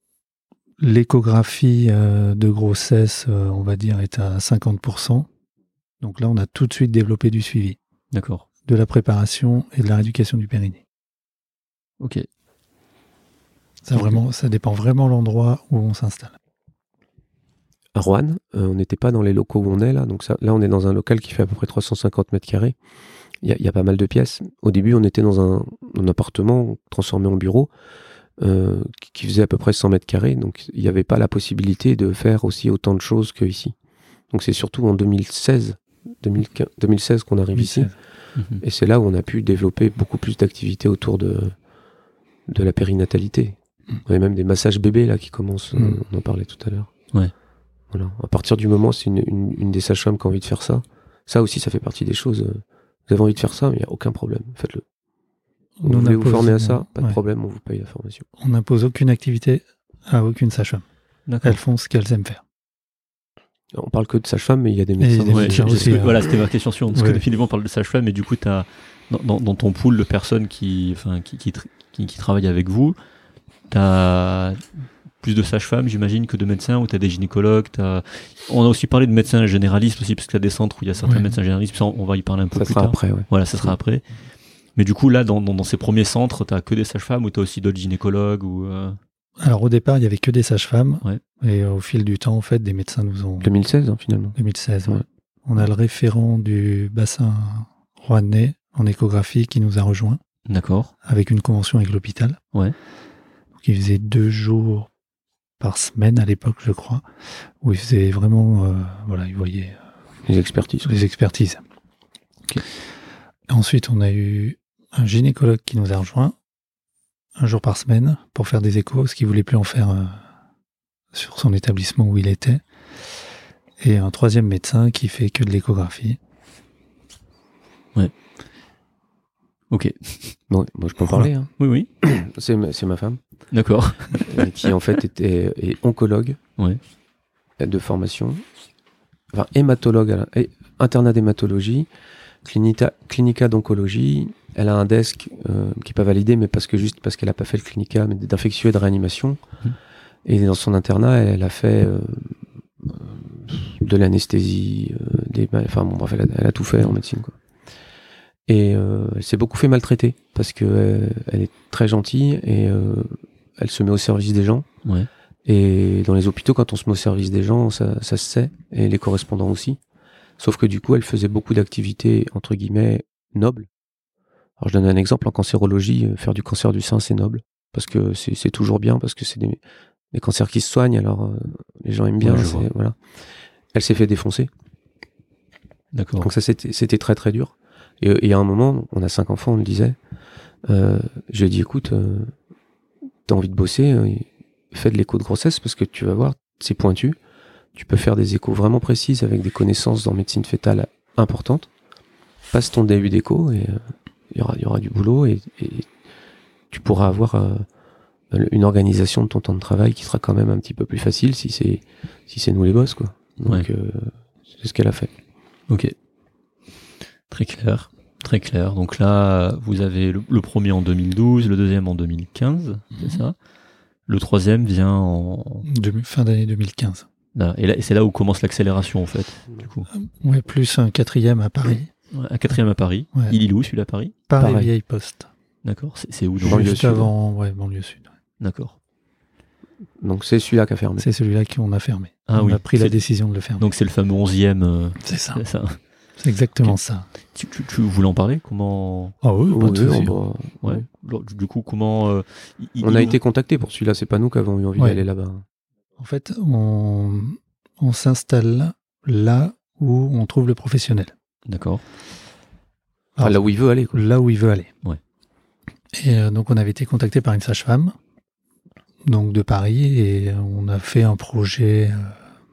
L'échographie euh, de grossesse, euh, on va dire, est à 50%. Donc là, on a tout de suite développé du suivi, D'accord. de la préparation et de la rééducation du périnée. Ok. Ça, vraiment, ça dépend vraiment l'endroit où on s'installe. à Roanne. Euh, on n'était pas dans les locaux où on est là. Donc ça, là, on est dans un local qui fait à peu près 350 mètres carrés. Il y a, il y a pas mal de pièces. Au début, on était dans un, un appartement transformé en bureau euh, qui- qui faisait à peu près 100 mètres carrés. Donc il n'y avait pas la possibilité de faire aussi autant de choses qu'ici. Donc c'est surtout en 2016, 2015 2016 qu'on arrive ici Mmh. Et c'est là où on a pu développer beaucoup plus d'activités autour de, de la périnatalité. On a même des massages bébés là qui commencent, euh, Mm. on en parlait tout à l'heure. Ouais. Voilà. À partir du moment, c'est une, une, une des sages-femmes qui a envie de faire ça. Ça aussi, ça fait partie des choses. euh, Vous avez envie de faire ça, mais il n'y a aucun problème. Faites-le. On Vous voulez vous impose- former à ça Pas de ouais. problème, on vous paye la formation. On n'impose aucune activité à aucune sage-femme. D'accord. Elles font ce qu'elles aiment faire. On parle que de sages-femmes, mais il y a des Et médecins. des Ouais, médecins. parce aussi, que- hein. voilà, c'était ma question. Parce que Ouais. définitivement, on parle de sage-femme, mais du coup, t'as, dans, dans, dans ton pool de personnes qui, enfin, qui, qui, tr- qui, qui travaillent avec vous, tu as plus de sages-femmes, j'imagine, que de médecins, ou tu as des gynécologues. t'as- On a aussi parlé de médecins généralistes aussi, parce qu'il y a des centres où il y a certains Ouais. médecins généralistes, ça, on on va y parler un peu Ça plus sera tard. après, ouais. Voilà, ça sera après. Mais du coup, là, dans, dans, dans ces premiers centres, t'as que des sages-femmes ou t'as aussi d'autres gynécologues ou euh, Alors au départ, il n'y avait que des sages-femmes. Ouais. Et au fil du temps, en fait, des médecins nous ont... 2016, hein, finalement. 2016. Ouais. ouais. On a le référent du bassin rouennais en échographie qui nous a rejoint D'accord. avec une convention avec l'hôpital. Ouais. Donc il faisait deux jours par semaine à l'époque, je crois, où il faisait vraiment, euh, voilà, il voyait Les expertises. sur les expertises. Ensuite, on a eu un gynécologue qui nous a rejoint un jour par semaine pour faire des échos, ce qu'il voulait plus en faire euh, sur son établissement où il était. Et un troisième médecin qui fait que de l'échographie. Ok. Bon, moi, je peux en parler. hein. Oui, oui. C'est ma, c'est ma femme, D'accord. euh, qui en fait était est oncologue Ouais. de formation, enfin hématologue, à la- hé- internat d'hématologie, clinica, clinica d'oncologie. Elle a un desk euh, qui n'est pas validé, mais parce que juste parce qu'elle n'a pas fait le clinica, mais d'infectieux et de réanimation. Mhm. Et dans son internat, elle, a fait euh, euh, de l'anesthésie, euh, des, mal- enfin bon, bref, elle a, elle a tout fait en médecine. Quoi. Et euh, elle s'est beaucoup fait maltraiter parce que euh, elle est très gentille et euh, elle se met au service des gens. Ouais. Et dans les hôpitaux, quand on se met au service des gens, ça, ça se sait, et les correspondants aussi. Sauf que du coup, elle faisait beaucoup d'activités, entre guillemets, nobles. Alors je donne un exemple, en cancérologie, euh, faire du cancer du sein, c'est noble. Parce que c'est c'est toujours bien, parce que c'est des, des cancers qui se soignent, alors euh, les gens aiment bien. Ouais, je c'est- vois. voilà. Elle s'est fait défoncer. D'accord. Donc ça, c'était c'était très très dur. Et, et à un moment, on a cinq enfants, on le disait. Euh, je lui ai dit, écoute, euh, t'as envie de bosser, euh, fais de l'écho de grossesse parce que tu vas voir, c'est pointu. Tu peux faire des échos vraiment précises avec des connaissances en médecine fétale importantes. Passe ton début d'écho et euh, il y, aura, il y aura du boulot et, et tu pourras avoir euh, une organisation de ton temps de travail qui sera quand même un petit peu plus facile si c'est si c'est nous les boss quoi. Donc euh, c'est ce qu'elle a fait. Ok. Très clair. Très clair. Donc là, vous avez le, le premier en 2012, le deuxième en 2015, c'est ça Le troisième vient en. de- fin d'année 2015. là. Et, là- et c'est là où commence l'accélération, en fait. Du coup. Ouais, plus un quatrième à Paris, Ouais, Un quatrième à Paris. Ouais. Il est où, celui-là, à Paris par les Pareil. vieilles postes. D'accord. C'est c'est où dans Banlieue Juste sud. avant, ouais, banlieue sud. D'accord. Donc c'est celui-là qui a fermé. C'est celui-là qu'on a fermé. Ah on oui. a pris la C'est- décision de le fermer. Donc c'est le fameux onzième. euh, C'est ça. c'est ça. C'est exactement ça. Tu, tu- tu voulais en parler Comment Ah oui, pas de Oui, souci. on, va- Ouais. Oui. Alors, Du coup, comment euh, il- il- on a il- été contacté pour celui-là, c'est pas nous qui avons eu envie Ouais. d'aller là-bas. En fait, on, on s'installe là- là où on trouve le professionnel, D'accord. Enfin, Ah. là où il veut aller. quoi. là où il veut aller. Ouais. Et euh, donc, on avait été contacté par une sage-femme, donc de Paris, et on a fait un projet euh,